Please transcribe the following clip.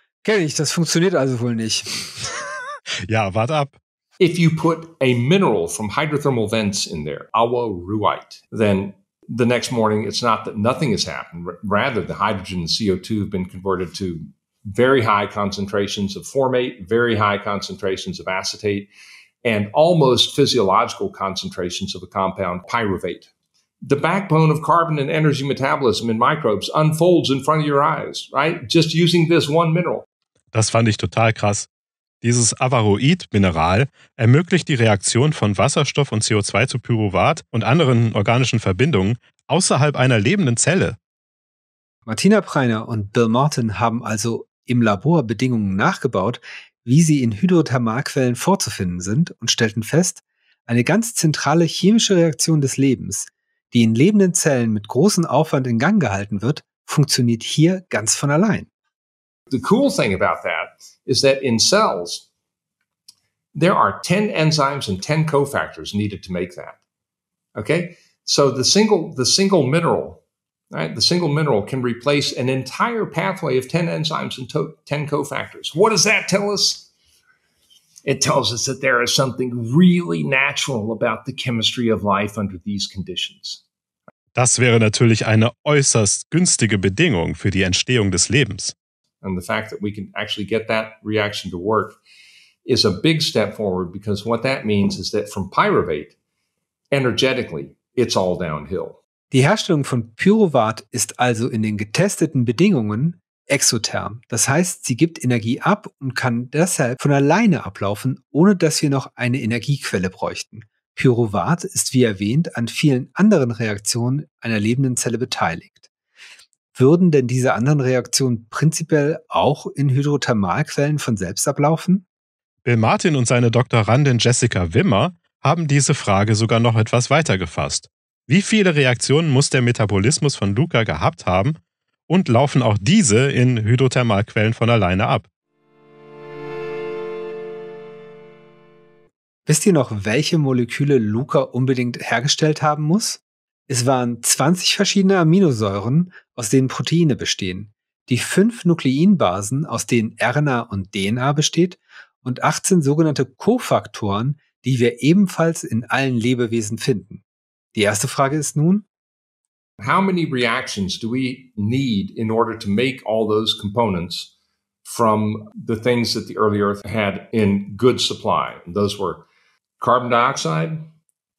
Kenn ich, das funktioniert also wohl nicht. ja, wart ab. If you put a mineral from hydrothermal vents in there, awaruite, then the next morning it's not that nothing has happened. Rather, the hydrogen and CO2 have been converted to very high concentrations of formate, very high concentrations of acetate, and almost physiological concentrations of a compound, pyruvate. The backbone of carbon and energy metabolism in microbes unfolds in front of your eyes, right? Just using this one mineral. Das fand ich total krass. Dieses Avaroid-Mineral ermöglicht die Reaktion von Wasserstoff und CO2 zu Pyruvat und anderen organischen Verbindungen außerhalb einer lebenden Zelle. Martina Preiner und Bill Martin haben also im Labor Bedingungen nachgebaut, wie sie in Hydrothermalquellen vorzufinden sind und stellten fest, eine ganz zentrale chemische Reaktion des Lebens, die in lebenden Zellen mit großem Aufwand in Gang gehalten wird, funktioniert hier ganz von allein. The cool thing about that is that in cells, there are 10 enzymes and 10 cofactors needed to make that. Okay? So the single, the single mineral, right? The single mineral can replace an entire pathway of 10 enzymes and 10 cofactors. What does that tell us? It tells us that there is something really natural about the chemistry of life under these conditions. Das wäre natürlich eine äußerst günstige Bedingung für die Entstehung des Lebens. And the fact that we can actually get that reaction to work is a big step forward because what that means is that from pyruvate, energetically, it's all downhill. Die Herstellung von Pyruvat ist also in den getesteten Bedingungen exotherm. Das heißt, sie gibt Energie ab und kann deshalb von alleine ablaufen, ohne dass wir noch eine Energiequelle bräuchten. Pyruvat ist wie erwähnt an vielen anderen Reaktionen einer lebenden Zelle beteiligt. Würden denn diese anderen Reaktionen prinzipiell auch in Hydrothermalquellen von selbst ablaufen? Bill Martin und seine Doktorandin Jessica Wimmer haben diese Frage sogar noch etwas weiter gefasst. Wie viele Reaktionen muss der Metabolismus von Luca gehabt haben und laufen auch diese in Hydrothermalquellen von alleine ab? Wisst ihr noch, welche Moleküle Luca unbedingt hergestellt haben muss? Es waren 20 verschiedene Aminosäuren, aus denen Proteine bestehen, die fünf Nukleinbasen, aus denen RNA und DNA besteht, und 18 sogenannte Kofaktoren, die wir ebenfalls in allen Lebewesen finden. Die erste Frage ist nun, How many reactions do we need in order to make all those components from the things that the early Earth had in good supply? And those were carbon dioxide,